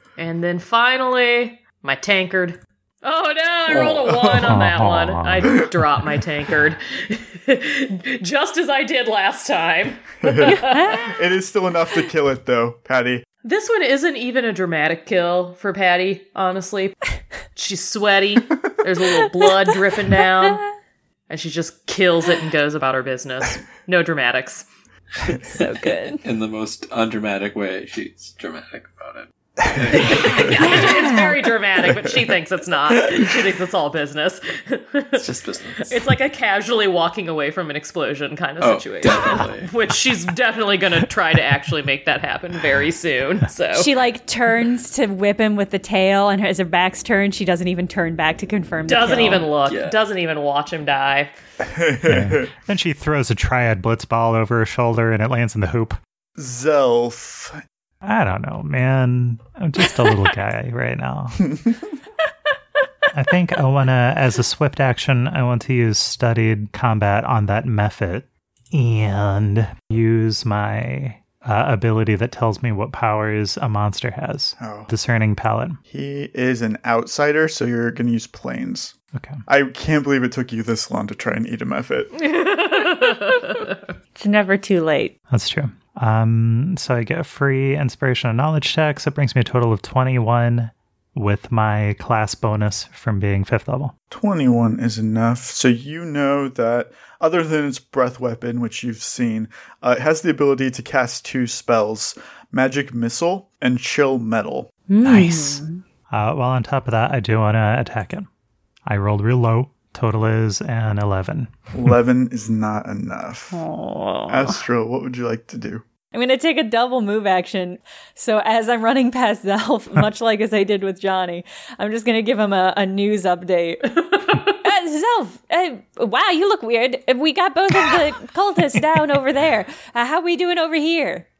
And then finally, my tankard. Oh no, I rolled a one on that one. I dropped my tankard. Just as I did last time. It is still enough to kill it, though, Patty. This one isn't even a dramatic kill for Patty, honestly. She's sweaty. There's a little blood dripping down. And she just kills it and goes about her business. No dramatics. So good. In the most undramatic way, she's dramatic about it. it's very dramatic, but she thinks it's not. She thinks it's all business. It's just business. It's like a casually walking away from an explosion kind of Oh, situation. definitely. Which she's definitely going to try to actually make that happen very soon. So She like turns to whip him with the tail, and as her back's turned, she doesn't even turn back to confirm. The doesn't kill. even look, Yeah. doesn't even watch him die. Then she throws a triad blitz ball over her shoulder and it lands in the hoop. Zelf. I don't know, man. I'm just a little guy right now. I think I want to, as a swift action, I want to use studied combat on that method and use my uh, ability that tells me what powers a monster has. Oh. Discerning palate. He is an outsider, so you're going to use planes. Okay. I can't believe it took you this long to try and eat a method. It's never too late. That's true. Um, so I get a free inspiration and knowledge check. So it brings me a total of 21 with my class bonus from being fifth level. 21 is enough. So you know that, other than its breath weapon, which you've seen, uh, it has the ability to cast two spells Magic Missile and Chill Metal. Nice. Uh, well, on top of that, I do want to attack it. I rolled real low. Total is an 11. 11 is not enough. Astro, what would you like to do? Mm. I'm going to take a double move action. So as I'm running past Zelf, much like as I did with Johnny, I'm just going to give him a, a news update. uh, Zelf, uh, wow, you look weird. We got both of the cultists down over there. Uh, how we doing over here?